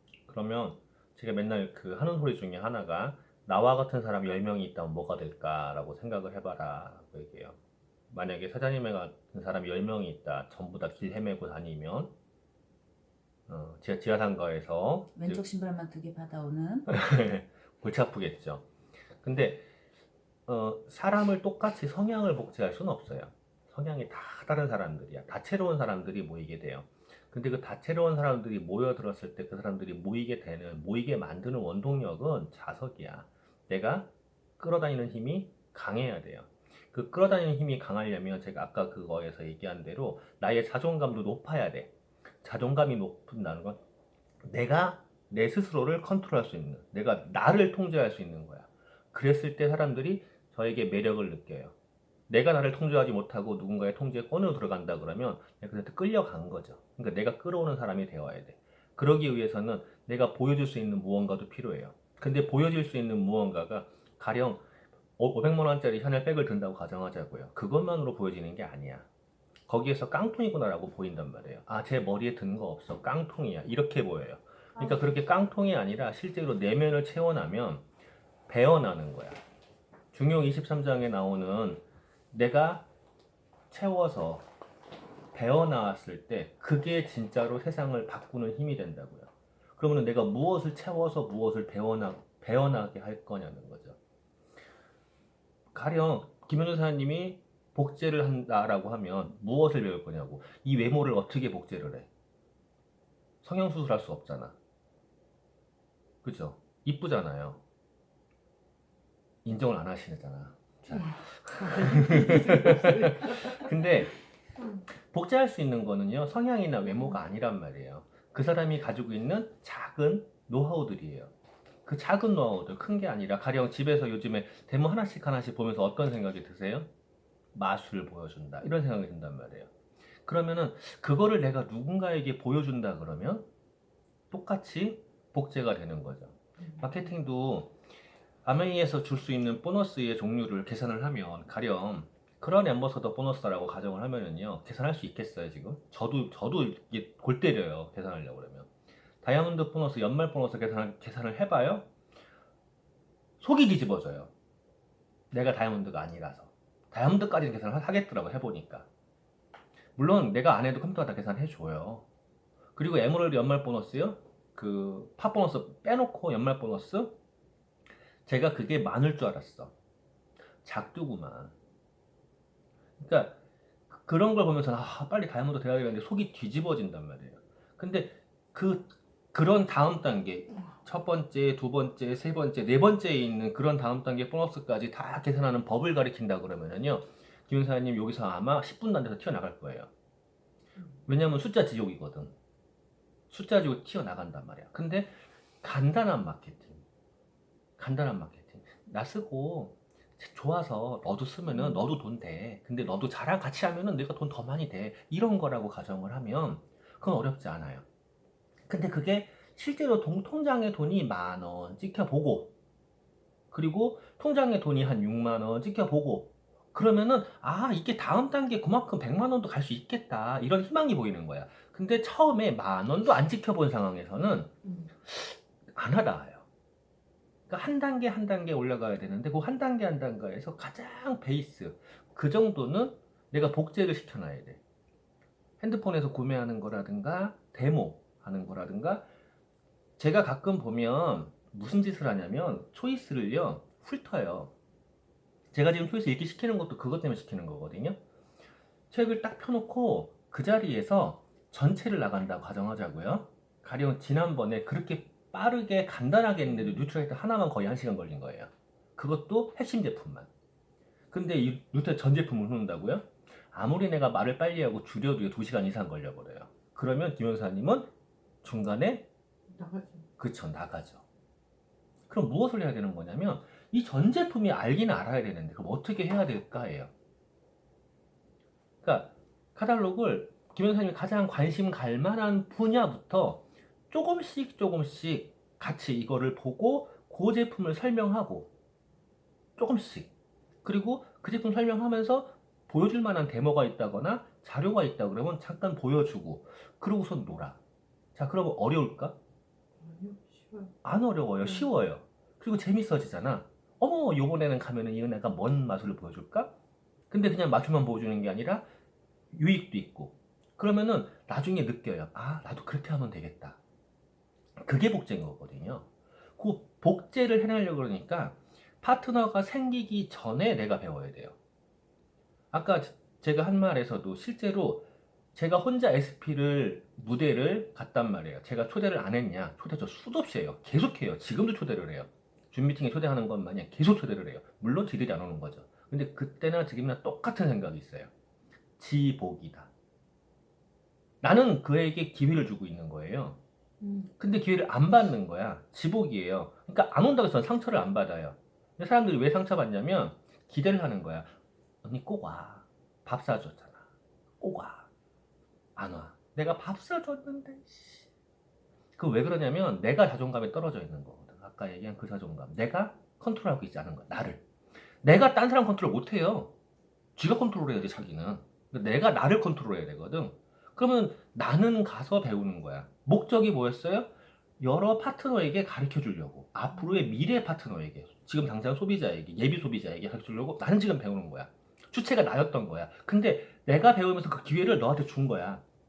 그러면 제가 맨날 그 하는 소리 중에 하나가 나와 같은 사람 10명이 있다면 뭐가 될까라고 생각을 해봐라. 그 얘기해요. 만약에 사장님 같은 사람이 10명이 있다. 전부 다 길 헤매고 다니면 어, 지하, 지하상가에서 왼쪽 신발만 두 개 받아오는 골치 아프겠죠. 근데 어, 사람을 똑같이 성향을 복제할 수는 없어요. 성향이 다 다른 사람들이야. 다채로운 사람들이 모이게 돼요. 근데 그 다채로운 사람들이 모여들었을 때 그 사람들이 모이게 되는, 모이게 만드는 원동력은 자석이야. 내가 끌어다니는 힘이 강해야 돼요. 그 끌어다니는 힘이 강하려면 제가 아까 그거에서 얘기한 대로 나의 자존감도 높아야 돼. 자존감이 높은다는 건 내가 내 스스로를 컨트롤할 수 있는, 내가 나를 통제할 수 있는 거야. 그랬을 때 사람들이 저에게 매력을 느껴요. 내가 나를 통제하지 못하고 누군가의 통제에 꺼내어 들어간다 그러면 그한테 끌려간 거죠. 그러니까 내가 끌어오는 사람이 되어야 돼. 그러기 위해서는 내가 보여줄 수 있는 무언가도 필요해요. 근데 보여줄 수 있는 무언가가 가령 500만 원짜리 샤넬백을 든다고 가정하자고요. 그것만으로 보여지는 게 아니야. 거기에서 깡통이구나라고 보인단 말이에요. 아, 제 머리에 든 거 없어. 깡통이야. 이렇게 보여요. 그러니까 그렇게 깡통이 아니라 실제로 내면을 채워나면 배어나는 거야. 중용 23장에 나오는 내가 채워서 배어 나왔을 때 그게 진짜로 세상을 바꾸는 힘이 된다고요. 그러면 내가 무엇을 채워서 무엇을 배어나, 배어나게 할 거냐는 거죠. 가령 김현우 사장님이 복제를 한다라고 하면 무엇을 배울 거냐고. 이 외모를 어떻게 복제를 해? 성형 수술 할 수 없잖아. 그죠? 이쁘잖아요. 인정을 안 하시잖아. 자. 근데 복제할 수 있는 거는요 성향이나 외모가 아니란 말이에요. 그 사람이 가지고 있는 작은 노하우들이에요. 그 작은 노하우들 큰 게 아니라 가령 집에서 요즘에 데모 하나씩 하나씩 보면서 어떤 생각이 드세요? 마술을 보여준다 이런 생각이 든단 말이에요. 그러면은 그거를 내가 누군가에게 보여준다 그러면 똑같이 복제가 되는 거죠. 마케팅도 아메이에서 줄 수 있는 보너스의 종류를 계산을 하면 가령 그런 앰버서더 보너스라고 가정을 하면은요 계산할 수 있겠어요 지금? 저도 저도 이게 골 때려요 계산하려고 그러면. 다이아몬드 보너스 연말 보너스 계산 계산을 해봐요. 속이 뒤집어져요. 내가 다이아몬드가 아니라서. 다이아몬드까지는 계산을 하- 하겠더라고 해보니까. 물론 내가 안 해도 컴퓨터가 다 계산해 줘요. 그리고 에메랄드 연말 보너스요? 그 팝 보너스 빼놓고 연말 보너스 제가 그게 많을 줄 알았어. 작두구만. 그러니까 그- 그런 걸 보면서 아, 빨리 다이아몬드 돼야 되는데 속이 뒤집어진단 말이에요. 근데 그 그런 다음 단계 첫 번째, 두 번째, 세 번째, 네 번째에 있는 그런 다음 단계 보너스까지 다 계산하는 법을 가리킨다 그러면은요. 김윤사님 여기서 아마 10분도 안 돼서 튀어나갈 거예요. 왜냐면 숫자 지옥이거든. 숫자 지옥 튀어나간단 말이야. 근데 간단한 마케팅. 간단한 마케팅. 나 쓰고 좋아서 너도 쓰면은 너도 돈 돼. 근데 너도 자랑 같이 하면은 내가 돈 더 많이 돼. 이런 거라고 가정을 하면 그건 어렵지 않아요. 근데 그게 실제로 동, 통장에 돈이 만 원 찍혀보고 그리고 통장에 돈이 한 6만 원 찍혀보고 그러면은 아 이게 다음 단계 그만큼 100만 원도 갈 수 있겠다 이런 희망이 보이는 거야. 근데 처음에 만 원도 안 찍혀본 상황에서는 안 와닿아요. 그러니까 한 단계 한 단계 올라가야 되는데 그 한 단계 한 단계에서 가장 베이스 그 정도는 내가 복제를 시켜놔야 돼. 핸드폰에서 구매하는 거라든가 데모 하는 거라든가 제가 가끔 보면 무슨 짓을 하냐면 초이스를요 훑어요. 제가 지금 초이스 읽기 시키는 것도 그것 때문에 시키는 거거든요. 책을 딱 펴놓고 그 자리에서 전체를 나간다고 가정하자고요. 가령 지난번에 그렇게 빠르게 간단하게 했는데도 뉴트라이트 하나만 거의 한 시간 걸린 거예요. 그것도 핵심 제품만. 근데 이 뉴트라이트 전 제품을 흐른다고요? 아무리 내가 말을 빨리 하고 줄여도 2시간 이상 걸려버려요. 그러면 김영사님은 중간에 나가죠. 그쵸 나가죠. 그럼 무엇을 해야 되는 거냐면 이 전 제품이 알긴 알아야 되는데 그럼 어떻게 해야 될까예요. 그러니까 카탈로그를 김영사님이 가장 관심 갈 만한 분야부터 조금씩 조금씩 같이 이거를 보고 그 제품을 설명하고 조금씩 그리고 그 제품 설명하면서 보여줄 만한 데모가 있다거나 자료가 있다 그러면 잠깐 보여주고 그러고선 놀아. 자, 그러면 어려울까? 안 어려워요. 음. 쉬워요. 그리고 재밌어지잖아. 어머, 요번에는 가면은 이런 약간 먼 마술을 보여줄까? 근데 그냥 마술만 보여주는 게 아니라 유익도 있고. 그러면은 나중에 느껴요. 아, 나도 그렇게 하면 되겠다. 그게 복제인 거거든요. 그 복제를 해내려고 그러니까 파트너가 생기기 전에 내가 배워야 돼요. 아까 제가 한 말에서도 실제로 제가 혼자 SP를 무대를 갔단 말이에요. 제가 초대를 안 했냐? 초대 저 수도 없이 해요. 계속 해요. 지금도 초대를 해요. 줌 미팅에 초대하는 것 마냥 계속 초대를 해요. 물론 지들이 안 오는 거죠. 근데 그때나 지금이나 똑같은 생각이 있어요. 지복이다. 나는 그에게 기회를 주고 있는 거예요. 음. 근데 기회를 안 받는 거야. 지복이에요. 그러니까 안 온다고 해서 상처를 안 받아요. 근데 사람들이 왜 상처 받냐면 기대를 하는 거야. 언니 꼭 와. 밥 사줬잖아. 꼭 와. 안 와. 내가 밥 사줬는데. 씨. 그왜 그러냐면 내가 자존감이 떨어져 있는 거거든. 아까 얘기한 그 자존감. 내가 컨트롤하고 있지 않은 거야. 나를. 내가 딴 사람 컨트롤 못 해요. 쥐가 컨트롤 해야지 자기는. 근데 내가 나를 컨트롤 해야 되거든. 그러면 나는 가서 배우는 거야. 목적이 뭐였어요? 여러 파트너에게 가르쳐 주려고. 앞으로의 미래 파트너에게. 지금 당장 소비자에게, 예비 소비자에게 가르쳐 주려고 나는 지금 배우는 거야. 주체가 나였던 거야. 근데 내가 배우면서 그 기회를 너한테 준 거야.